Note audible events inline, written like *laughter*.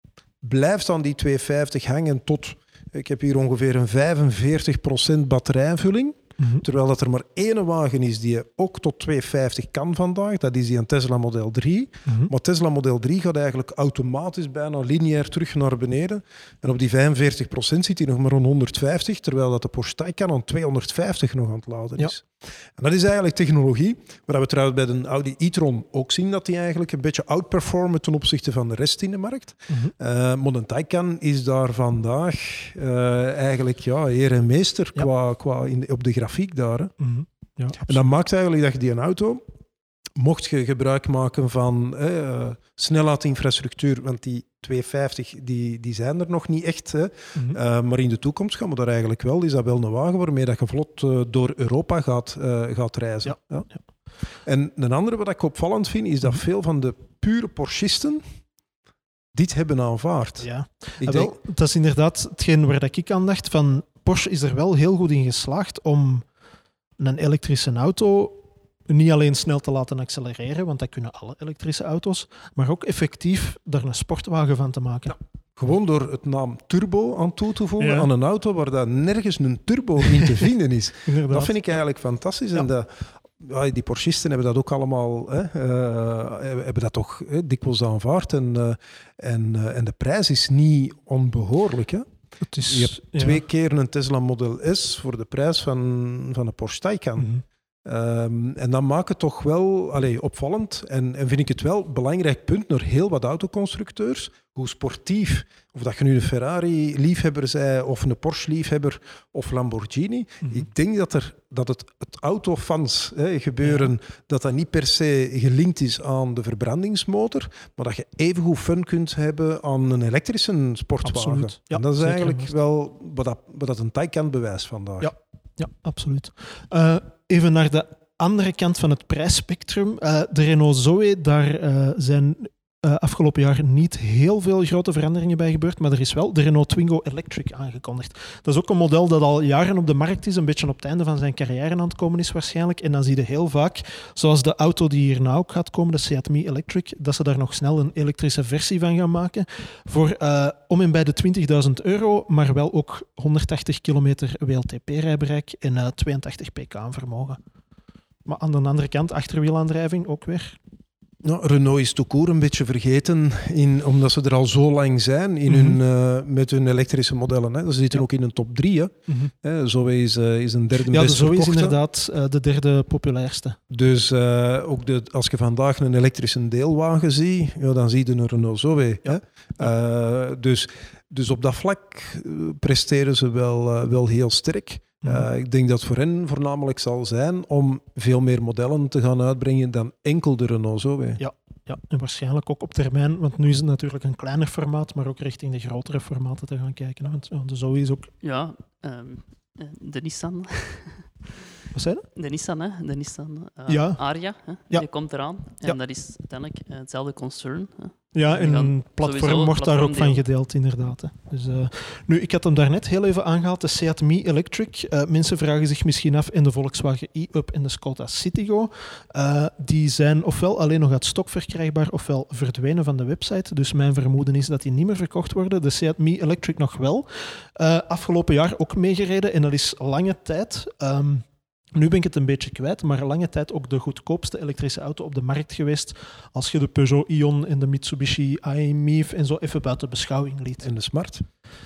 Blijft aan die 250 hangen tot, ik heb hier ongeveer een 45% batterijvulling. Mm -hmm. Terwijl dat er maar één wagen is die ook tot 250 kan vandaag. Dat is die een Tesla Model 3. Mm -hmm. Maar Tesla Model 3 gaat eigenlijk automatisch bijna lineair terug naar beneden. En op die 45% zit hij nog maar rond 150. Terwijl dat de Porsche Taycan aan 250 nog aan het laden is. Ja. En dat is eigenlijk technologie. Waar we trouwens bij de Audi e-tron ook zien dat die eigenlijk een beetje outperformen ten opzichte van de rest in de markt. Mm -hmm. uh, maar Taycan is daar vandaag uh, eigenlijk ja, heer en meester ja. qua, qua in, op de grafiek daar. Mm Mhm. -hmm. ja, en dat maakt eigenlijk dat je die een auto, mocht je gebruik maken van uh, snelheidinfrastructuur, want die 250 die, die zijn er nog niet echt, hè. Mm -hmm. maar in de toekomst gaan we daar eigenlijk wel, is dat wel een wagen waarmee dat je vlot uh, door Europa gaat, gaat reizen. Ja. Ja. En een andere wat ik opvallend vind, is dat veel van de pure Porschisten dit hebben aanvaard. Ja, ik wel, denk... dat is inderdaad hetgeen waar ik aan dacht, van Porsche is er wel heel goed in geslaagd om een elektrische auto niet alleen snel te laten accelereren, want dat kunnen alle elektrische auto's, maar ook effectief daar een sportwagen van te maken. Ja. Gewoon door het naam turbo aan toe te voegen ja. aan een auto waar daar nergens een turbo in te vinden is. *laughs* dat vind ik eigenlijk fantastisch. Ja. En ja, die Porschisten hebben dat ook allemaal, hè, uh, hebben dat toch hè, dikwijls aanvaard. En, uh, en, uh, en de prijs is niet onbehoorlijk. Hè? Het is, je hebt ja. twee keer een Tesla Model S voor de prijs van, van een Porsche Taycan. Mm -hmm. Um, en dat maakt het toch wel allee, opvallend. En, en vind ik het wel een belangrijk punt naar heel wat autoconstructeurs. Hoe sportief, of dat je nu een Ferrari-liefhebber zij, of een Porsche-liefhebber, of Lamborghini. Mm -hmm. Ik denk dat, er, dat het, het autofans hè, gebeuren, ja. dat dat niet per se gelinkt is aan de verbrandingsmotor, maar dat je evengoed fun kunt hebben aan een elektrische sportwagen. Absoluut. Ja, en dat is eigenlijk wel wat, dat, wat dat een Taycan bewijst vandaag. Ja, ja absoluut. Uh, even naar de andere kant van het prijsspectrum. Uh, de Renault Zoe, daar uh, zijn uh, afgelopen jaar niet heel veel grote veranderingen bij gebeurd, maar er is wel de Renault Twingo Electric aangekondigd. Dat is ook een model dat al jaren op de markt is, een beetje op het einde van zijn carrière aan het komen is waarschijnlijk. En dan zie je heel vaak, zoals de auto die hierna ook gaat komen, de Seat Mii Electric, dat ze daar nog snel een elektrische versie van gaan maken voor uh, om en bij de 20.000 euro, maar wel ook 180 kilometer WLTP-rijbereik en uh, 82 pk aan vermogen. Maar aan de andere kant, achterwielaandrijving ook weer nou, Renault is toekoor een beetje vergeten, in, omdat ze er al zo lang zijn in mm -hmm. hun, uh, met hun elektrische modellen. Hè. Ze zitten ja. ook in een top 3. Mm -hmm. Zoe is, uh, is een derde ja, best Zoe is inderdaad uh, de derde populairste. Dus ook de, als je vandaag een elektrische deelwagen ziet, ja, dan zie je een Renault Zoe. Ja. Hè. dus, dus op dat vlak presteren ze wel, wel heel sterk. Uh, ik denk dat voor hen voornamelijk zal zijn om veel meer modellen te gaan uitbrengen dan enkel de Renault Zoe. Ja, ja, en waarschijnlijk ook op termijn, want nu is het natuurlijk een kleiner formaat, maar ook richting de grotere formaten te gaan kijken. Want de Zoe is ook... Ja, um, de Nissan. *laughs* Wat zei je? De Nissan, hè? De Nissan uh, ja. Aria, hè? Ja. die komt eraan. En Ja. dat is uiteindelijk hetzelfde concern. Hè? Ja, en een platform wordt daar ook van gedeeld, inderdaad. Hè. Dus, eh, nu, ik had hem daarnet heel even aangehaald, de Seat Mii Electric. Eh, mensen vragen zich misschien af, in de Volkswagen e-Up en de Skoda Citigo, eh, die zijn ofwel alleen nog uit stok verkrijgbaar, ofwel verdwenen van de website. Dus mijn vermoeden is dat die niet meer verkocht worden. De Seat Mii Electric nog wel. Afgelopen jaar ook meegereden en dat is lange tijd... ehm, nu ben ik het een beetje kwijt, maar lange tijd ook de goedkoopste elektrische auto op de markt geweest. Als je de Peugeot Ion en de Mitsubishi i-MiEV en zo even buiten beschouwing liet. En de Smart?